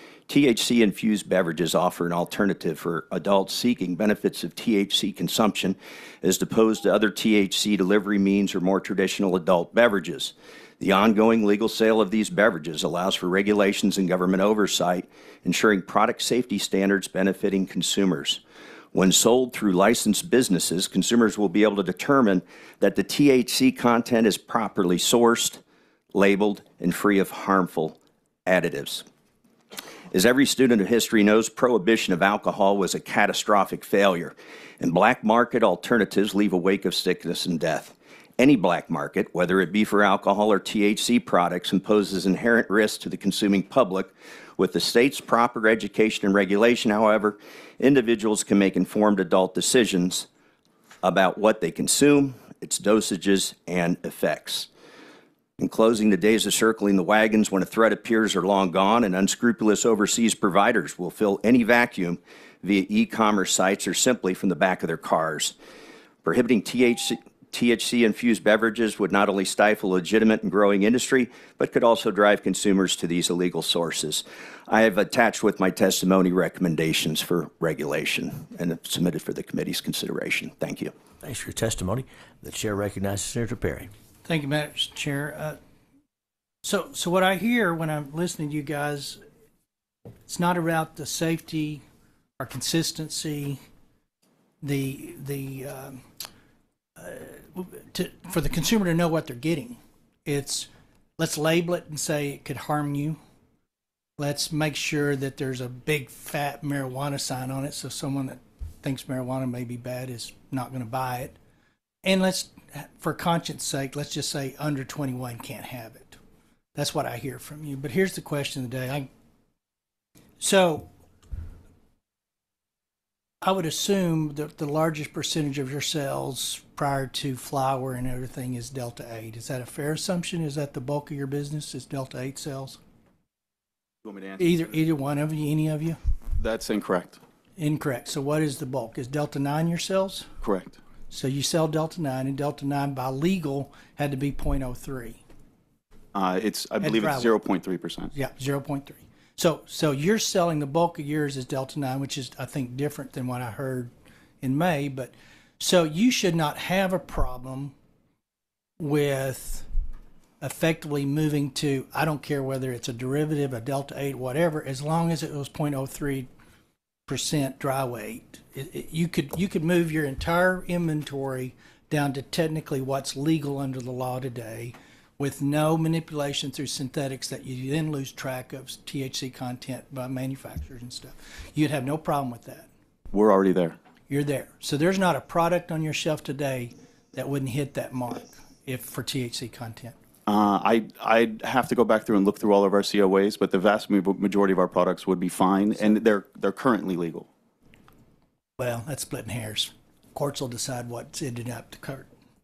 THC infused beverages offer an alternative for adults seeking benefits of THC consumption as opposed to other THC delivery means or more traditional adult beverages. The ongoing legal sale of these beverages allows for regulations and government oversight, ensuring product safety standards benefiting consumers. When sold through licensed businesses, consumers will be able to determine that the THC content is properly sourced, labeled, and free of harmful additives. As every student of history knows, prohibition of alcohol was a catastrophic failure, and black market alternatives leave a wake of sickness and death. Any black market, whether it be for alcohol or THC products, imposes inherent risks to the consuming public. With the state's proper education and regulation, however, individuals can make informed adult decisions about what they consume, its dosages, and effects. In closing, the days of circling the wagons when a threat appears are long gone, and unscrupulous overseas providers will fill any vacuum via e-commerce sites or simply from the back of their cars. Prohibiting THC, THC-infused beverages would not only stifle legitimate and growing industry, but could also drive consumers to these illegal sources. I have attached with my testimony recommendations for regulation and submitted for the committee's consideration. Thank you. Thanks for your testimony. The chair recognizes Senator Perry. Thank you, Madam Chair. Uh, so, so what I hear when I'm listening to you guys, it's not about the safety or consistency, the the um, to, for the consumer to know what they're getting. It's let's label it and say it could harm you. Let's make sure that there's a big fat marijuana sign on it so someone that thinks marijuana may be bad is not going to buy it. And let's, for conscience sake, let's just say under 21 can't have it. That's what I hear from you. But here's the question of the day. I, so I would assume that the largest percentage of your sales prior to flower and everything is Delta 8. Is that a fair assumption? Is that the bulk of your business is Delta 8 sales? You want me to answer? Either either one of you, any of you? That's incorrect. Incorrect. So what is the bulk? Is Delta 9 your sales? Correct. So you sell Delta 9 and Delta 9 by legal had to be 0.03. Uh, it's, I believe it's 0.3%. Yeah, 0.3. So so you're selling the bulk of yours is Delta 9, which is I think different than what I heard in May, but so you should not have a problem with effectively moving to I don't care whether it's a derivative, a Delta 8, whatever, as long as it was 0.03 percent dry weight. It, it, you could you could move your entire inventory down to technically what's legal under the law today, with no manipulation through synthetics that you then lose track of THC content by manufacturers and stuff. You'd have no problem with that. We're already there. You're there. So there's not a product on your shelf today that wouldn't hit that mark if for THC content. Uh, I, I'd have to go back through and look through all of our COAs, but the vast ma- majority of our products would be fine, and they're, they're currently legal. Well, that's splitting hairs. Courts will decide what's ended up to court.